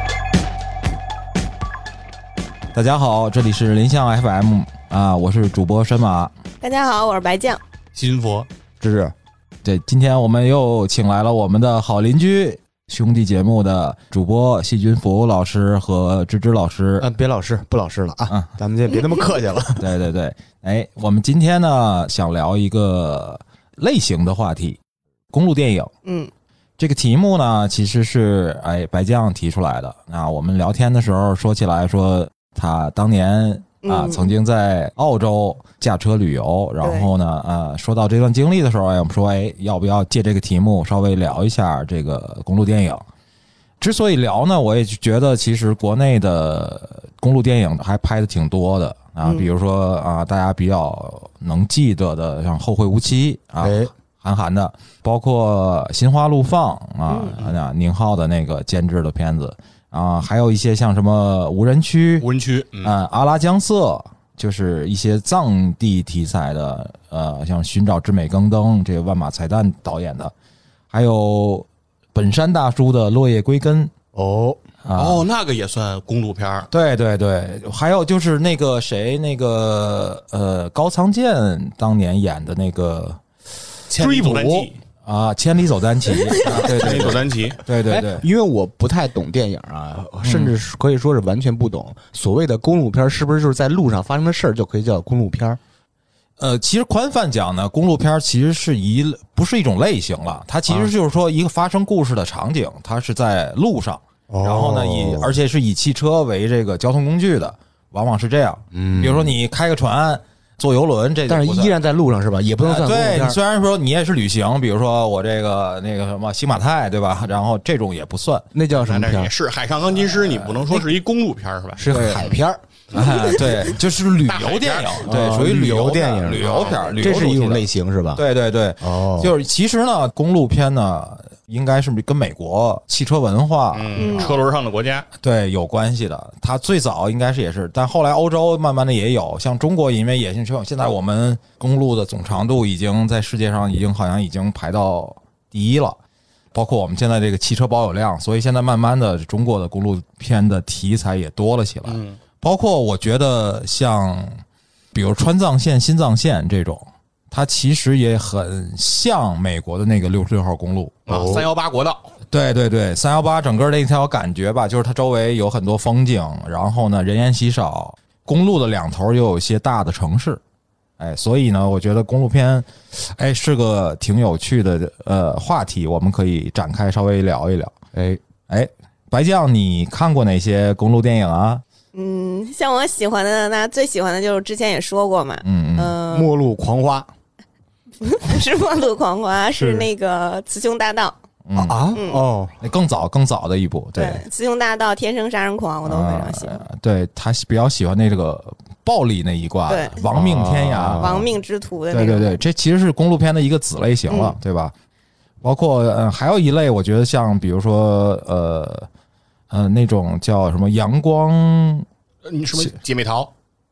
大家好，这里是林相 FM 啊，我是主播神马，大家好，我是白啊酱。新佛，芝芝。对，今天我们又请来了我们的好邻居兄弟节目的主播细菌福老师和芝芝老 师。啊，别老师不老师了啊，啊咱们就别那么客 气了。对对对，哎，我们今天呢想聊一个类型的话题，公路电影。嗯，这个题目呢，其实是哎白酱提出来的。那我们聊天的时候说起来说，他当年啊嗯曾经在澳洲驾车旅游，然后呢啊说到这段经历的时候，哎我们说哎要不要借这个题目稍微聊一下这个公路电影？之所以聊呢，我也觉得其实国内的公路电影还拍的挺多的啊，嗯比如说啊大家比较能记得的像《后会无期》啊，哎，韩寒的，包括《心花怒放》啊，嗯那宁浩的那个监制的片子啊，还有一些像什么《无人区》无人区，嗯啊，《阿拉江瑟》，就是一些藏地题材的，呃，像《寻找之美更登》这个万马才旦导演的，还有本山大叔的《落叶归根》哦，啊。哦，那个也算公路片儿。对对对，还有就是那个谁，那个呃，高仓健当年演的那个千里追捕走单骑啊，《千里走单骑》啊，对对千里走对单骑，对对哎对，因为我不太懂电影啊，甚至是可以说是完全不懂。所谓的公路片，是不是就是在路上发生的事儿就可以叫公路片？呃，其实宽泛讲呢，公路片儿其实是一不是一种类型了，它其啊实就是说一个发生故事的场景，它是在路上，哦然后呢以而且是以汽车为这个交通工具的，往往是这样。嗯比如说你开个船，坐游轮，这就但是不算依然在路上是吧？也不能啊呃算公路对，片你虽然说你也是旅行，比如说我这个那个什么新马泰，对吧？然后这种也不算，那叫什么那片也儿？是《海上钢琴师》，你不能说是一公路片儿是吧？是海片儿，哎，对，就是旅游电大影，片儿对，属于哦旅游游电影旅游片儿，旅游这是一种主题的类型是吧？，对对对，哦，就是其实呢，公路片呢，应该是跟美国汽车文化嗯，车轮上的国家，对有关系的。它最早应该是也是，但后来欧洲慢慢的也有，像中国因为也是现在我们公路的总长度已经在世界上已经好像已经排到第一了。包括我们现在这个汽车保有量，所以现在慢慢的中国的公路片的题材也多了起来。嗯，包括我觉得像，比如川藏线、新藏线这种，它其实也很像美国的那个六十六号公路。啊，三幺八国道，对对对，三幺八整个那条感觉吧，就是它周围有很多风景，然后呢人烟稀少，公路的两头又有一些大的城市，哎，所以呢，我觉得公路片，哎，是个挺有趣的呃话题，我们可以展开稍微聊一聊。哎，哎，白酱，你看过哪些公路电影啊？嗯，像我喜欢的，那最喜欢的就是之前也说过嘛，嗯嗯，嗯、末路狂花不是《末路狂 花》，是是那个《雌雄大盗嗯啊嗯哦，》，那哎更早更早的一部，》。对， 《雌雄大盗》《天生杀人狂》，我都非常喜欢，啊对他喜比较喜欢那个暴力那一挂，对亡命天涯，啊亡命之徒》的那对个。对对，这其实是公路片的一个子类型了，对吧？包括呃，还有一类，我觉得像比如说呃呃那种叫什么阳光，呃你什么姐妹淘，